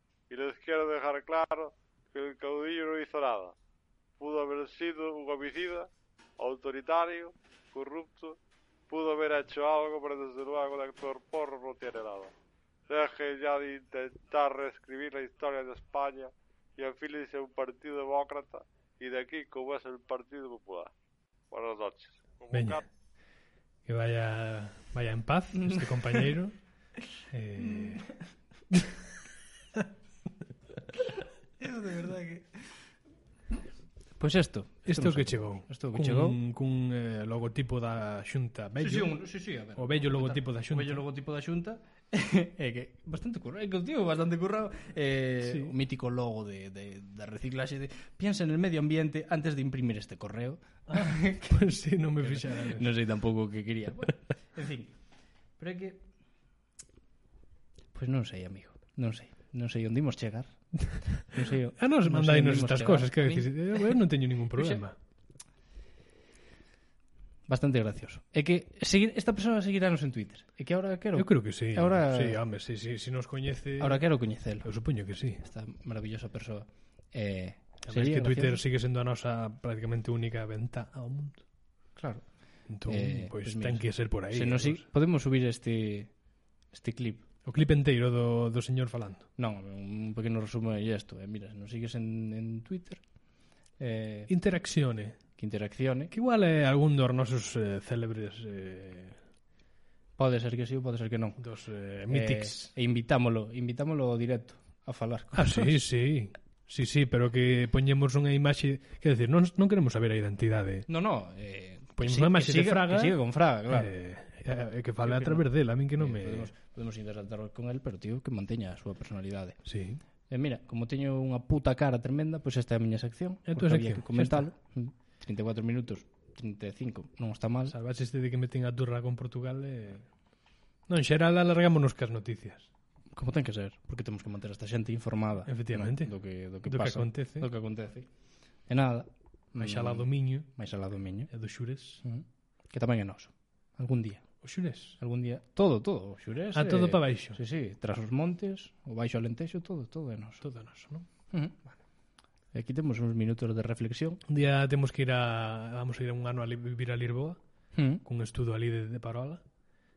y les quiero dejar claro que el caudillo no hizo nada. Pudo haber sido un homicida, autoritario, corrupto pudo haber hecho algo, pero desde luego el actor porro no tiene nada. Deje ya de intentar reescribir la historia de España y afíliese a un partido demócrata y de aquí como es el Partido Popular. Buenas noches. Como Veña. ca- Que vaya vaya en paz este compañeiro. Eh, de verdade que... Pois pues isto. isto que chegou. Isto que chegou. Cun, cun eh, logotipo da Xunta Sí, sí, bello. un, sí, sí, a ver. O bello logotipo da O Xunta. bello logotipo da Xunta. é eh, que bastante currado, é que o tío bastante currado. Eh, Sí. sí. O mítico logo de, de, da reciclaxe de piensa en el medio ambiente antes de imprimir este correo. Pois si, non me fixara. niso. non sei tampouco o que quería. Bueno, en fin. Pero é que Pois non sei, amigo. Non sei. Non sei onde imos chegar. Non sei. o- Ah, nos non sei mandainos onde imos estas chegar. cosas, que A min- decir, eu eu non teño ningún problema. Bastante gracioso. É que seguir, esta persona seguirános en Twitter. É que ahora quero Eu creo que sí. Ahora- Sí, home, sí, sí, si nos coñece... Ahora quero coñecelo. Eu supoño que sí. esta maravillosa persoa. Eh, Además sería que Twitter gracioso. sigue sendo a nosa prácticamente única venta ao mundo. claro. Entón, eh, Eh, pois pues pues mira, ten que ser por aí. Se nos, si- amigos. podemos subir este este clip. O clip enteiro do, do señor falando. Non, un pequeno resumo de isto, eh, mira, se nos sigues en, en Twitter eh, Interaccione. que interaccione, Que igual é algún dos nosos eh, célebres eh, pode ser que si, sí, pode ser que non. dos eh, mítics. Eh, e invitámolo, invitámolo ao directo a falar. Ah, sí, sí. Sí, sí, pero que poñemos unha imaxe... Quer decir, non, non queremos saber a identidade. No, no, eh, Pois que unha si- imaxe que de siga, Fraga. que siga con Fraga, claro. Eh, Eh, e eh, que fale a través dela, a min que non me... podemos, podemos interactuar con el, pero tío, que manteña a súa personalidade. Sí. E mira, como teño unha puta cara tremenda, pois esta é a miña sección. É a porque túa había sección, que Mm, comentarlo. 34 minutos, 35, non está mal. Salvaxe este de que meten a turra con Portugal eh, e... Non, en xeral alargámonos cas noticias. Como ten que ser, porque temos que manter a esta xente informada. Efectivamente. non? Do que, do que Do Mm. que pasa. acontece. Do que acontece. E nada. Máis alá do Miño máis alá do miño. e do Xures. Mm. Que tamén é noso. Algún día. O Xures? Algún día. Todo, todo. O Xurés. Ah, todo pa baixo. Sí, sí. Tras os montes, o baixo alentexo, todo, todo é noso. Todo noso, non? Ujú. E aquí temos uns minutos de reflexión. Un día temos que ir a... Vamos a ir un ano a li- vivir a Lisboa Mm. cun estudo ali de, de Parola.